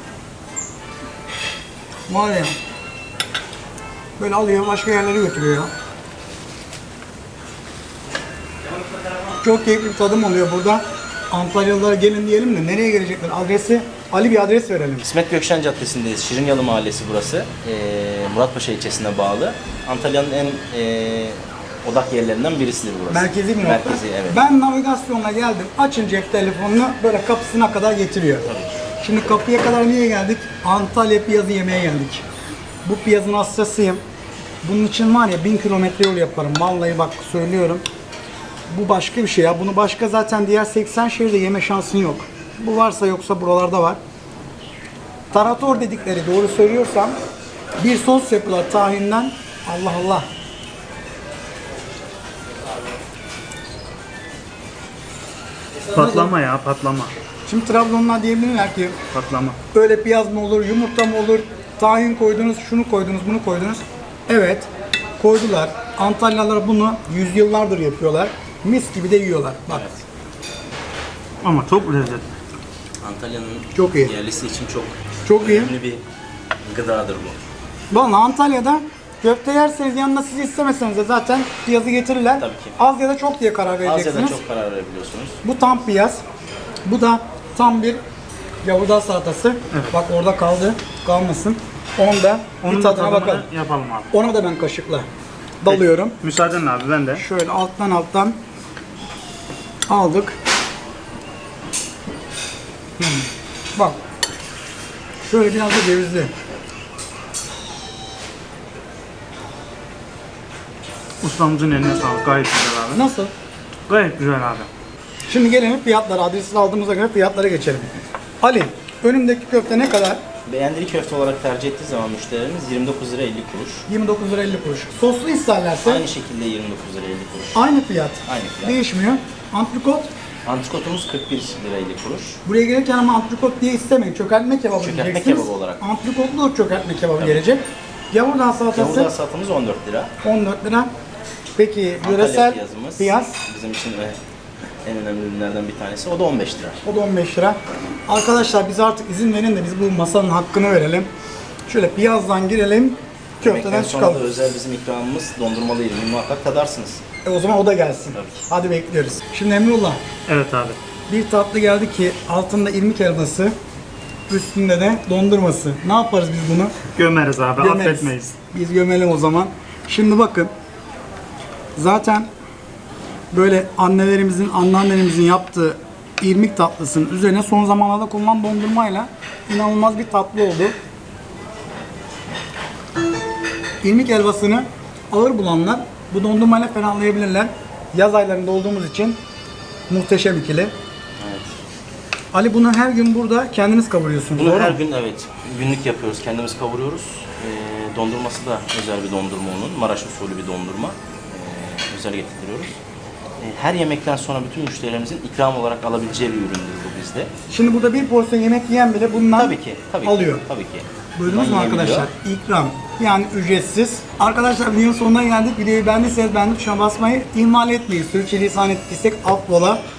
Var ya. Böyle alıyor başka yerlere götürüyor ya. Çok keyifli bir tadım oluyor burada. Antalyalılara gelin diyelim de nereye gelecekler? Adresi, Ali bir adres verelim. İsmet Gökşen Caddesi'ndeyiz. Şirinyalı Mahallesi burası. Ee, Muratpaşa ilçesine bağlı. Antalya'nın en ee, odak yerlerinden birisidir burası. Merkezi bir nokta. Merkezi, evet. Ben navigasyonla geldim. Açın cep telefonunu böyle kapısına kadar getiriyor. Şimdi kapıya kadar niye geldik? Antalya piyazı yemeye geldik. Bu piyazın hastasıyım. Bunun için var ya bin kilometre yol yaparım. Vallahi bak söylüyorum. Bu başka bir şey ya. Bunu başka zaten diğer 80 şehirde yeme şansın yok. Bu varsa yoksa buralarda var. Tarator dedikleri doğru söylüyorsam bir sos yapıyorlar tahinden. Allah Allah. Patlama ya patlama. Şimdi Trabzonlar diyebilirler ki Patlama. öyle piyaz mı olur, yumurta mı olur, tahin koydunuz, şunu koydunuz, bunu koydunuz. Evet, koydular. Antalyalılar bunu yüzyıllardır yapıyorlar. Mis gibi de yiyorlar. Bak, Ama çok lezzetli. Antalya'nın Çok iyi. yerlisi için çok çok iyi. önemli bir gıdadır bu. Valla Antalya'da köfte yerseniz yanına siz istemeseniz de zaten piyazı getirirler. Tabii ki. Az ya da çok diye karar Az ya vereceksiniz. da çok karar verebiliyorsunuz. Bu tam piyaz. Bu da tam bir yavrudan salatası. Bak orada kaldı. Kalmasın. Onu da Onun bir tadına bakalım. yapalım abi. Ona da ben kaşıkla dalıyorum. Müsaadenle abi ben de. Şöyle alttan alttan aldık. Hmm. Bak. Şöyle biraz da cevizli. Ustamızın eline sağlık. Gayet güzel abi. Nasıl? Gayet güzel abi. Şimdi gelelim fiyatlara. Adresini aldığımıza göre fiyatlara geçelim. Ali, önümdeki köfte ne kadar? Beğendiği köfte olarak tercih ettiği zaman müşterilerimiz 29 lira 50 kuruş. 29 lira 50 kuruş. Soslu isterlerse Aynı şekilde 29 lira 50 kuruş. aynı fiyat. Aynı fiyat. Değişmiyor. Antrikot. Antrikotumuz 41 lira 50 kuruş. Buraya gelirken ama antrikot diye istemeyin. Çökertme kebabı Çökertme diyeceksiniz. kebabı olarak. Antrikotlu çökertme kebabı gelecek. Yavurdan salatası Yavuzlar salatamız 14 lira. 14 lira. Peki yöresel piyazımız piyaz bizim için e, en önemli ürünlerden bir tanesi. O da 15 lira. o da 15 lira. Arkadaşlar biz artık izin verin de biz bu masanın hakkını verelim. Şöyle piyazdan girelim. Köfteden Yemekten sonra da özel bizim ikramımız dondurmalı irmini muhakkak tadarsınız. E o zaman o da gelsin. Tabii ki. Hadi bekliyoruz. Şimdi Emrullah Evet abi. bir tatlı geldi ki altında irmik helvası, üstünde de dondurması. Ne yaparız biz bunu? Gömeriz abi. Gömeriz. Affetmeyiz. Biz gömelim o zaman. Şimdi bakın. Zaten böyle annelerimizin, anneannemizin yaptığı irmik tatlısının üzerine son zamanlarda kullanılan dondurmayla inanılmaz bir tatlı oldu. İrmik helvasını ağır bulanlar bu dondurmayla ferahlayabilirler. Yaz aylarında olduğumuz için muhteşem ikili. Evet. Ali bunu her gün burada kendiniz kavuruyorsunuz. Bunu doğru her mu? gün evet günlük yapıyoruz. Kendimiz kavuruyoruz. Ee, dondurması da özel bir dondurma onun. Maraş usulü bir dondurma. Ee, özel getiriyoruz. Ee, her yemekten sonra bütün müşterilerimizin ikram olarak alabileceği bir üründür bu bizde. Şimdi burada bir porsiyon yemek yiyen bile bundan Tabii ki. Tabii alıyor. Ki, tabii ki. Duydunuz mu arkadaşlar? İkram. Yani ücretsiz. Arkadaşlar videonun sonuna geldik. Videoyu beğendiyseniz beğendim tuşuna basmayı ihmal etmeyin. Sürçülisan ettiysek affola.